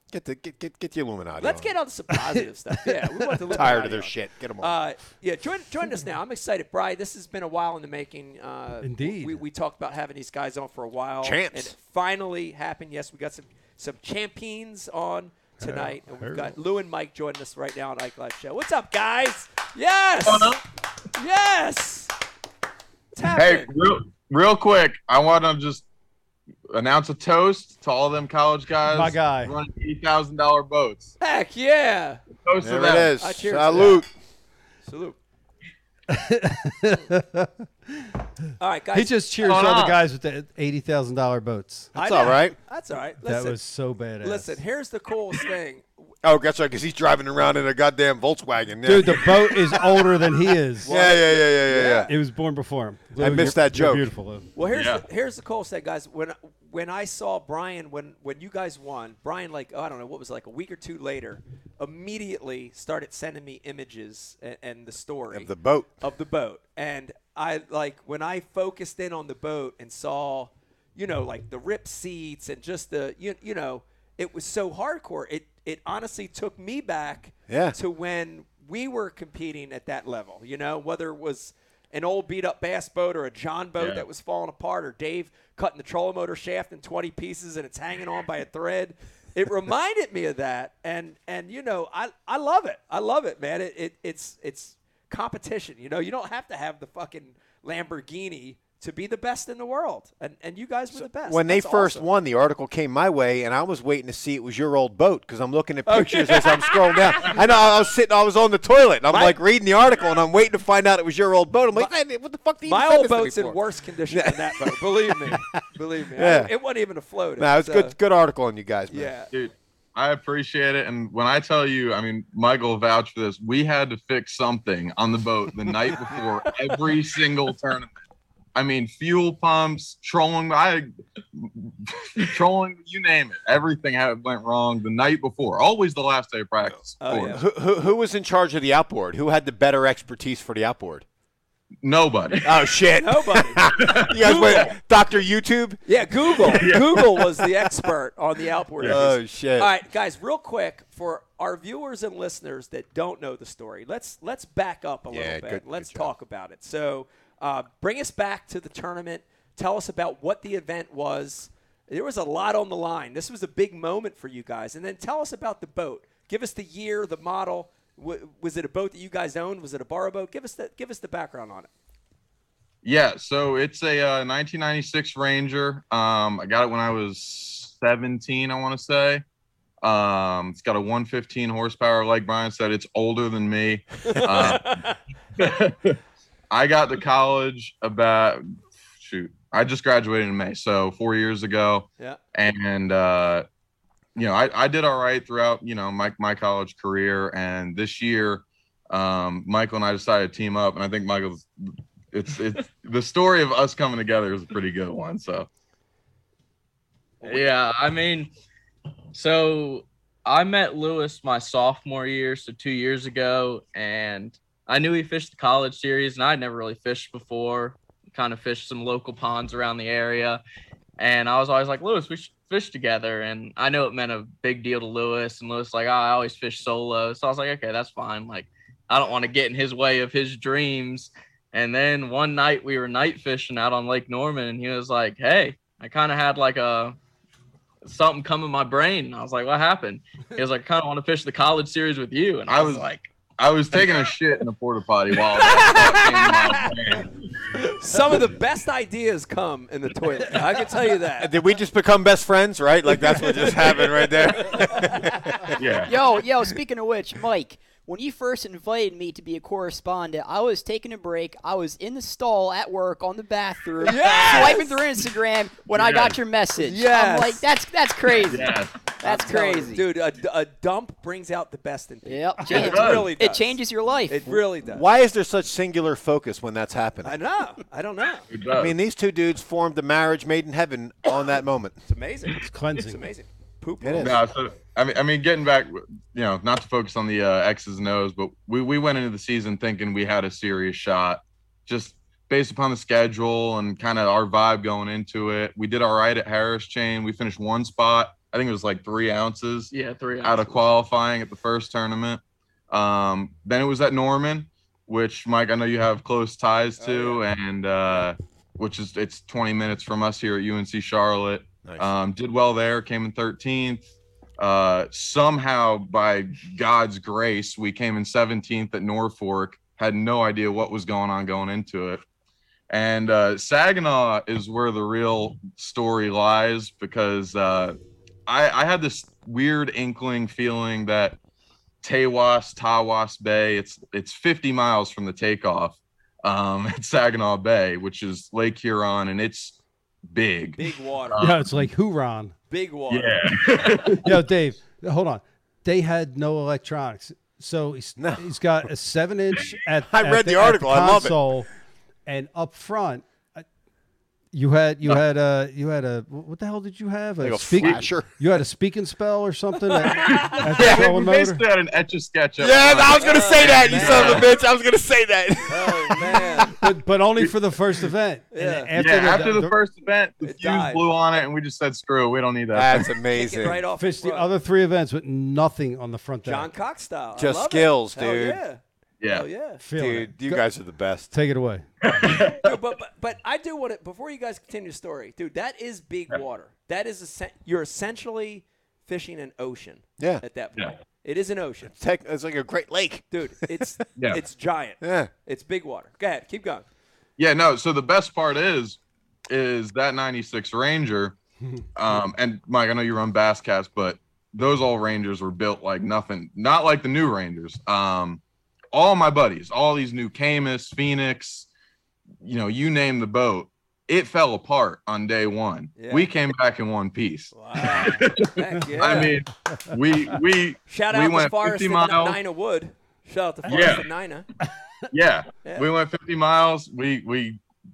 get the get get, get the Illuminati. let's on. get on to some positive stuff. Yeah, we want to look tired out of their here. shit. Get them on. Uh, yeah, join join us now. I'm excited, Bry. This has been a while in the making. Uh, Indeed. we, we talked about having these guys on for a while, Champs. and it finally happened. Yes, we got some some champions on tonight, and we've got Lou and Mike joining us right now on Ike Live Show. What's up, guys? Yes, yes. What's Hey, happening? real, real quick, I want to just announce a toast to all them college guys. My guy. running eight thousand dollar boats. Heck yeah! Toast there to uh, them. it is. I cheer for Salute. Salute. All right, guys. he just cheers Hold all the on. guys with the eighty thousand dollar boats. I That's all know. right. That's all right. Uh, Listen, That was so badass. listen. Here's the coolest thing. Oh, that's right, because he's driving around in a goddamn Volkswagen. Yeah. dude, the boat is older than he is. yeah, yeah, yeah, yeah, yeah, yeah. It was born before him. I missed you're- that you're joke. Beautiful. Lou. Well, here's Yeah. the, here's the cool set, guys. When when I saw Brian, when when you guys won, Brian, like oh, I don't know what was it, like a week or two later, immediately started sending me images and, and the story Of the boat. of the boat. And I like when I focused in on the boat and saw, you know, like the rip seats and just the you, you know, it was so hardcore. It it honestly took me back Yeah. to when we were competing at that level, you know, whether it was an old beat up bass boat or a John boat Yeah. that was falling apart or Dave cutting the trolling motor shaft in 20 pieces and it's hanging on by a thread. It reminded me of that. And, and you know, I, I love it. I love it, man. It, it, it's, it's competition. You know, you don't have to have the fucking Lamborghini to be the best in the world. And, and you guys were the best. When they That's first awesome. won, the article came my way, and I was waiting to see it was your old boat because I'm looking at pictures as I'm scrolling down. I know I was sitting, I was on the toilet, and I'm My- like reading the article, and I'm waiting to find out it was your old boat. I'm like, "Hey, what the fuck? Do you My send old this to me boat's in for?" worse condition than that boat. Believe me. Believe me. I- Yeah. it wasn't even afloat. Nah, it's was, uh, good, good article on you guys, man. Yeah. dude. I appreciate it. And when I tell you, I mean, Michael vouch for this. We had to fix something on the boat the night before every single tournament. I mean, fuel pumps, trolling, I trolling, you name it. Everything had- went wrong the night before. Always the last day of practice. of Oh, course. yeah. Who, who, who was in charge of the outboard? Who had the better expertise for the outboard? Nobody. Oh shit! Nobody. you guys went Doctor YouTube. Yeah, Google. Google was the expert on the outboard. Oh shit! All right, guys, real quick for our viewers and listeners that don't know the story, let's let's back up a Yeah, little bit. good- let's good job. talk about it. So, uh, bring us back to the tournament. Tell us about what the event was. There was a lot on the line. This was a big moment for you guys. And then tell us about the boat. Give us the year, the model. W- was it a boat that you guys owned? Was it a borrow boat? Give us the give us the background on it. Yeah, so it's a uh, 1996 Ranger. Um, I got it when I was 17, I want to say. Um, it's got a 115 horsepower. Like Brian said, it's older than me. Um, I got to college about shoot. I just graduated in May, so four years ago. Yeah. And uh, you know, I, I did all right throughout you know my my college career. And this year, um, Michael and I decided to team up. And I think Michael's it's it's the story of us coming together is a pretty good one. So Yeah, I mean, so I met Lewis my sophomore year, so two years ago, and I knew he fished the college series, and I'd never really fished before. Kind of fished some local ponds around the area, and I was always like, Lewis, we should fish together. And I know it meant a big deal to Lewis, and Lewis like, "Oh, I always fish solo, so I was like, okay, that's fine. Like, I don't want to get in his way of his dreams. And then one night we were night fishing out on Lake Norman, and he was like, hey. I kind of had like a something come in my brain. And I was like, what happened? He was like, kind of want to fish the college series with you. And I, I was was- like, I was taking a shit in a porta potty while. that thought came in my brain. Some of the best ideas come in the toilet. I can tell you that. Did we just become best friends, right? Like that's what just happened right there. uh, Yeah. yo, yo, speaking of which, Mike, when you first invited me to be a correspondent, I was taking a break. I was in the stall at work on the bathroom, Yes! swiping through Instagram when I got Yes. your message. Yes. I'm like, that's that's crazy. Yes. That's I'm telling you, crazy. dude. A, a dump brings out the best in people. Yep. it does. really does. It changes your life. It really does. Why is there such singular focus when that's happening? I know. I don't know. It I does. mean, these two dudes formed the marriage made in heaven on that moment. It's amazing. It's cleansing. It's amazing. Poop. It is. No, so I mean, I mean, getting back, you know, not to focus on the uh, X's and O's, but we we went into the season thinking we had a serious shot, just based upon the schedule and kind of our vibe going into it. We did all right at Harris Chain. We finished one spot. I think it was like three ounces Yeah, three out of ounces. qualifying at the first tournament. Um, then it was at Norman, which Mike, I know you have close ties to, and uh, which is it's 20 minutes from us here at UNC Charlotte. Nice. Um, did well there, came in 13th. Uh, somehow, by God's grace, we came in 17th at Norfolk. Had no idea what was going on going into it. And uh, Saginaw is where the real story lies because uh, I, I had this weird inkling feeling that Tawas, Tawas Bay, it's it's 50 miles from the takeoff um, at Saginaw Bay, which is Lake Huron, and it's big. Big water. Uh, Yeah, it's like Huron. Big water. Yeah. Yo, Dave, hold on. They had no electronics, so he's, No. he's got a seven inch at. I at read the article. At I the love it. console, and up front, I- you had you had a you had a what the hell did you have? Like a speak- flasher. You had a speaking spell or something. at- at the yeah, Sullivan we Motor? basically had an etch a sketch. was gonna say Oh, that, you son of a bitch. I was gonna say that. Oh man. but but only for the first event. And Yeah. after, yeah, the, after the, first event, the It fuse died. blew on it, and we just said, "Screw, it, we don't need that." That's amazing. Get right off Fish the front. other three events with nothing on the front deck. John Cox style. I Just love it. skills, Hell dude. yeah. yeah, Hell yeah. Feeling it. Dude, you Go- guys are the best. take it away. Dude, but, but but I do want to before you guys continue the story, dude. That is big water. That is essen- you're essentially fishing an ocean. Yeah. At that Yeah. point, it is an ocean, Tech, it's like a great lake. dude. It's Yeah. it's giant. Yeah. It's big water. Go ahead, keep going. yeah. No, so the best part is, is that '96 Ranger, um, and Mike, I know you run Bass Cats, but those old Rangers were built like nothing, not like the new Rangers. Um, all my buddies, all these new Camus, Phoenix, you know, you name the boat, it fell apart on day one. Yeah. We came back in one piece. Wow. Heck yeah. I mean, we we shout we out to went Forest 50 and miles. Nina Wood. Shout out to Yeah. Forest and Nina. yeah, Yeah. we went 50 miles. We we